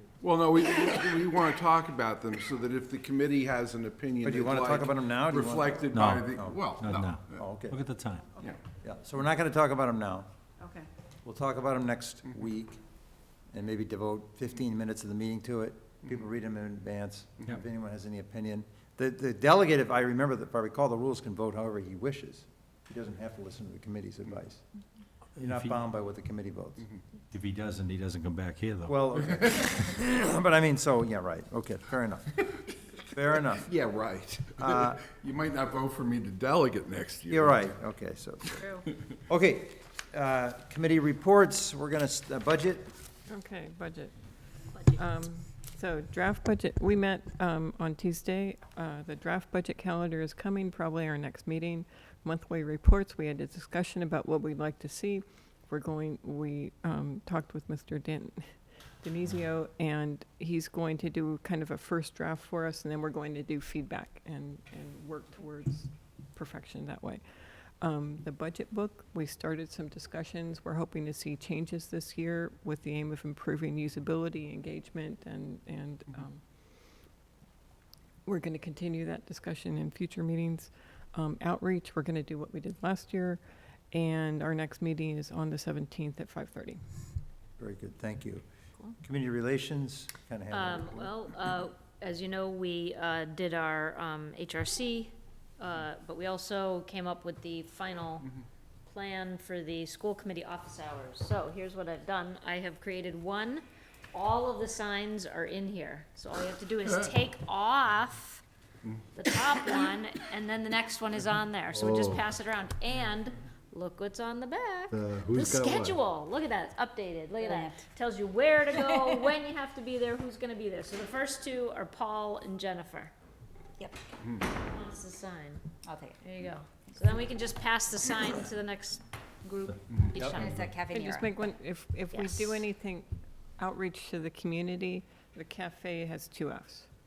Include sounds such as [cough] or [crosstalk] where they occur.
Well, no, we, we want to talk about them so that if the committee has an opinion. But Oh, do you they'd wanna talk like about 'em now? Do you wanna- Reflected No. by the, No. well, No, no. no. Oh, okay, Look at the time. Yeah. yeah, so we're not gonna talk about them now. Okay. We'll talk about them next week, and maybe devote fifteen minutes of the meeting to it. People read them in advance, if Yep. anyone has any opinion. The, the delegate, if I remember, the- if I recall, the rules can vote however he wishes. He doesn't have to listen to the committee's advice. You're If not he- bound by what the committee votes. If he doesn't, he doesn't come back here, though. Well, [laughs] okay. [laughs] but I mean, so, yeah, right, okay, fair enough. Fair enough. Yeah, right. Uh, [laughs] You might not vote for me to delegate next year. You're right, okay, so. Okay, uh, committee reports, we're gonna, s- uh, budget, Okay, budget. Um, So draft budget, we met um, on Tuesday. Uh, The draft budget calendar is coming, probably our next meeting. Monthly reports, we had a discussion about what we'd like to see. We're going, we um, talked with Mr. Dan- Denizio, and he's going to do kind of a first draft for us, and then we're going to do feedback and, and work towards perfection that way. Um, The budget book, we started some discussions. We're hoping to see changes this year with the aim of improving usability, engagement, and, and Mm-hmm. um, we're going to continue that discussion in future meetings. Um, Outreach, we're going to do what we did last year, and our next meeting is on the 17th at 5:30. very good, thank you. Cool. Community relations, kinda have. Um, Well, uh, as you know, we uh, did our um, HRC, uh, but we also came up with the final plan for the school committee office hours. So here's what I've done. I have created one. All of the signs are in here. So all you have to do is take off the top [laughs] one, and then the next one is on there. So we Oh. just pass it around. And look what's on the back. The schedule. Look at that. It's updated. Look at that. Tells you where [laughs] to go, when you have to be there, who's going to be there. So the first two are Paul and Jennifer. Yep. Hmm. Wants the sign. I'll take it. There you go. So then we can just pass the sign to the next group each time. It's a cafe Can I just make one, if, if we do Yes. anything outreach to the community, the cafe has two Fs.